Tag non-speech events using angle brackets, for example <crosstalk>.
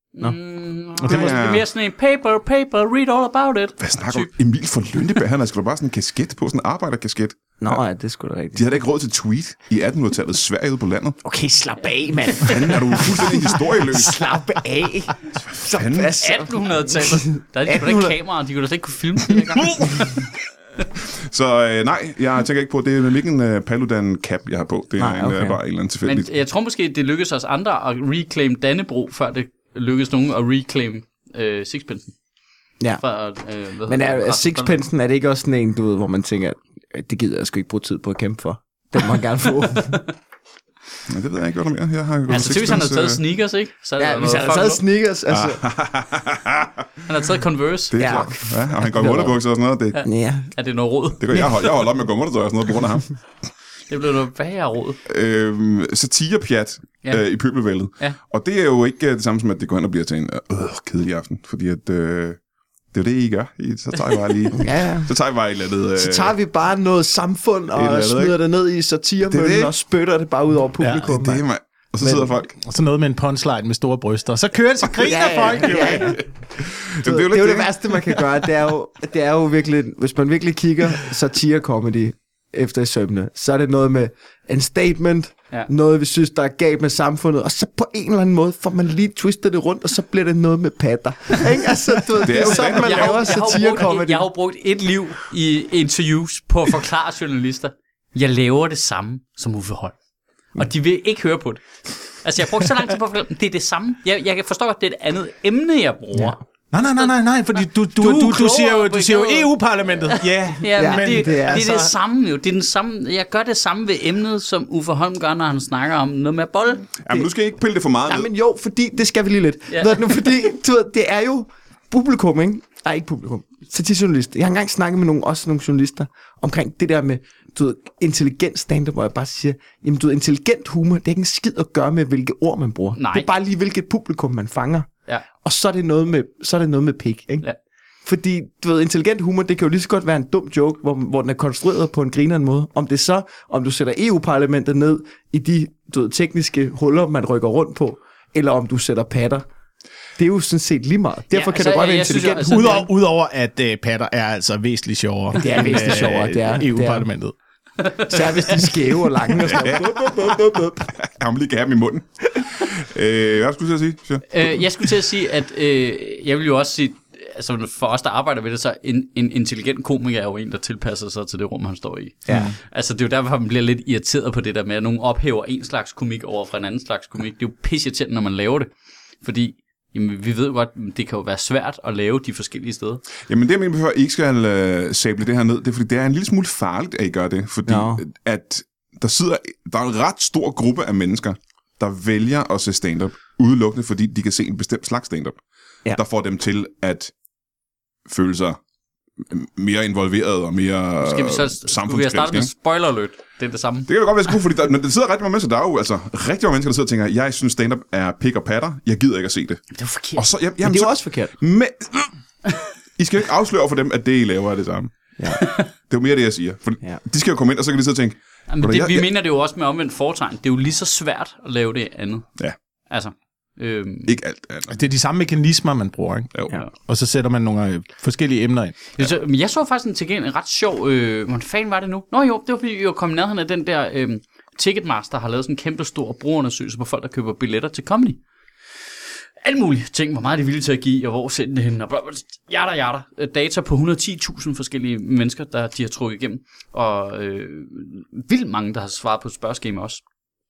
Og det, det er er- mere sådan en paper, paper, read all about it. hvad snakker du? Emil fra Lønneberg, han har sgu da bare sådan en kasket på, sådan en arbejderkasket. Nå, ja, det er sgu da De rigtigt. havde da ikke råd til tweet i 1800-tallet, Sverige ude på landet. Okay, slap af, mand. <laughs> Fanden, er du fuldstændig <laughs> historieløs? slap af. Fanden. 1800-tallet. Der er de sgu da ikke 1800. kameraer, de kunne da slet ikke kunne filme det dengang. Så øh, nej, jeg tænker ikke på, det er hvilken øh, Paludan-cap, jeg har på. Det er Nej, nej, okay. en, okay. øh, bare en eller anden Men tilfældig. jeg tror måske, det lykkedes os andre at reclaim Dannebro, før det lykkedes nogen at reclaim øh, Sixpence. Ja. Fra, øh, hvad hedder Men er, det? er Fra- sixpensen, er det ikke også sådan en, du ved, hvor man tænker, at det gider jeg sgu ikke bruge tid på at kæmpe for? Den må man gerne få. Men det ved jeg ikke, hvad der mere. Jeg har gået Altså, til hvis han havde sixpence, taget øh, sneakers, ikke? Så <laughs> ja, hvis jeg havde taget sneakers, altså. han havde taget Converse. øh, Det er Ja. klart. Ja, og han går med underbukser og sådan noget. Det, <laughs> Ja. Er det noget råd? det gør jeg. Hold, jeg holder op med at gå med undertøj og sådan noget på grund af <laughs> ham. Det blev noget værre råd. Øhm, satirepjat Ja. ja. øh, i pøbelvældet. Ja. Og det er jo ikke øh, det samme som, at det går hen og bliver til en øh, kedelig aften. Fordi at, øh, det er jo det, I gør. I, så tager I bare lige... <laughs> Ja, ja. Så tager I bare et eller andet... Øh, Så tager vi bare noget samfund et eller og andet, smider ikke? det ned i Det er satiremøllen det. og spytter det bare ud over publikum. det, Ja, er mig. Og så sidder folk. Og så noget med en punchline med store bryster. Så kører det, så griner Ja, ja, folk jo. ja, ja. Jamen, det, er det, lidt er jo det værste, man kan gøre. Det er jo, det er jo virkelig, hvis man virkelig kigger satire-comedy efter i sømne, så er det noget med en statement, Ja. ja. noget vi synes, der er galt med samfundet, og så på en eller anden måde får man lige twistet det rundt, og så bliver det noget med patter. Ikke? altså, du, det, det er jo jo sådan, man stand-up. Jeg har, laver jeg, har brugt, et- satire-comedy. jeg har jo brugt et liv i interviews på at forklare <laughs> journalister, jeg laver det samme som Uffe Holm. Og de vil ikke høre på det. Altså, jeg har brugt så lang tid på at forklare, det er det samme. Jeg, jeg kan forstå, at det er et andet emne, jeg bruger. Nej, nej, nej, nej, nej, fordi du, du, Du er du, du, klogere siger jo, på du siger jo E det. EU-parlamentet. Ja, Ja, ja men det, det, er, det, er det så- samme jo. Det er den samme, jeg gør det samme ved emnet, som Uffe Holm gør, når han snakker om noget med bold. Jamen, nu skal I ikke pille det for meget Nej, ned. men jo, fordi, det skal vi lige lidt. Ja. Ja. Ved du, fordi, du ved, det er jo publikum, ikke? Nej, ikke publikum. Satirjournalister. Jeg har engang snakket med nogle, også nogle journalister omkring det der med, du ved, intelligent stand-up, hvor jeg bare siger, jamen du ved, intelligent humor, det er ikke en skid at gøre med, hvilke ord man bruger. Nej. Det er bare lige, hvilket publikum man fanger. Ja. Og så er det noget med, så er det noget med pik, ikke? Ja. Fordi, du ved, intelligent humor, det kan jo lige så godt være en dum joke, hvor, hvor den er konstrueret på en grineren måde. Om det så, om du sætter EU-parlamentet ned i de du ved, tekniske huller, man rykker rundt på, eller om du sætter patter. Det er jo sådan set lige meget. Derfor ja, kan altså, altså, det godt være jeg synes jo, intelligent altså- humor. Udover, udover at øh, patter er altså væsentligt sjovere. øh, E Det er væsentligt sjovere, det er- det er. EU-parlamentet. Særligt hvis de er skæve og lange og sådan noget. Bup, bup, bup, bup, bup. Jeg vil lige kan have dem i munden. <laughs> øh, hvad skulle jeg til at sige? Sjø? Øh, jeg skulle til at sige, at øh, jeg vil jo også sige, altså for os, der arbejder ved det, så en, en intelligent komiker er jo en, der tilpasser sig til det rum, han står i. Ja. Altså det er jo derfor, man bliver lidt irriteret på det der med, at nogen ophæver en slags komik over fra en anden slags komik. Det er jo pisseirriterende, når man laver det, fordi jamen, vi ved jo godt, det kan jo være svært at lave de forskellige steder. Jamen det, jeg mener, før I ikke skal øh, sable det her ned, det er, fordi det er en lille smule farligt, at I gør det. Fordi Nå. at der sidder der er en ret stor gruppe af mennesker, der vælger at se stand-up, udelukkende fordi de kan se en bestemt slags stand-up, Ja. der får dem til at føle sig mere involveret og mere Skal vi så skulle vi have startet samfundskritiske. med ikke? spoiler alert? Det er det samme. Øh, Det kan da godt være sgu, fordi der, men der sidder rigtig mange mennesker, der er jo altså rigtig mange mennesker, der sidder og tænker, jeg synes stand-up er pik og patter, jeg gider ikke at se det. Det er jo forkert. Og så, jamen, Men jamen, det er så jo også forkert. men, I skal jo ikke afsløre for dem, at det, I laver, er det samme. Ja. <laughs> Det er jo mere det, jeg siger. For ja. Ja. De skal jo komme ind, og så kan de sidde og tænke... Jamen, "Ved du, det, vi jeg, mener det jo også med omvendt foretegn. Det er jo lige så svært at lave det andet. Ja. Altså, øhm, jeg, ikke alt altså, andet. Og Det er de samme mekanismer, man bruger, ikke? Jo. Ja. Og så sætter man nogle øh, forskellige emner ind. Ja. Så, men jeg så faktisk en, til gengæld en ret sjov... Øh, hvordan fanden var det nu? Nå jo, det var fordi, jeg kom i nærheden af den der... Øh, Ticketmaster har lavet sådan en kæmpe stor brugerundersøgelse på folk, der køber billetter til comedy. alle mulige ting, hvor meget de er villige til at give, og hvor sende det hen, og bla, bla, jatter, jatter. Øh, Data på 110.000 forskellige mennesker, der de har trukket igennem, og øh, vildt mange, der har svaret på et spørgeskema også.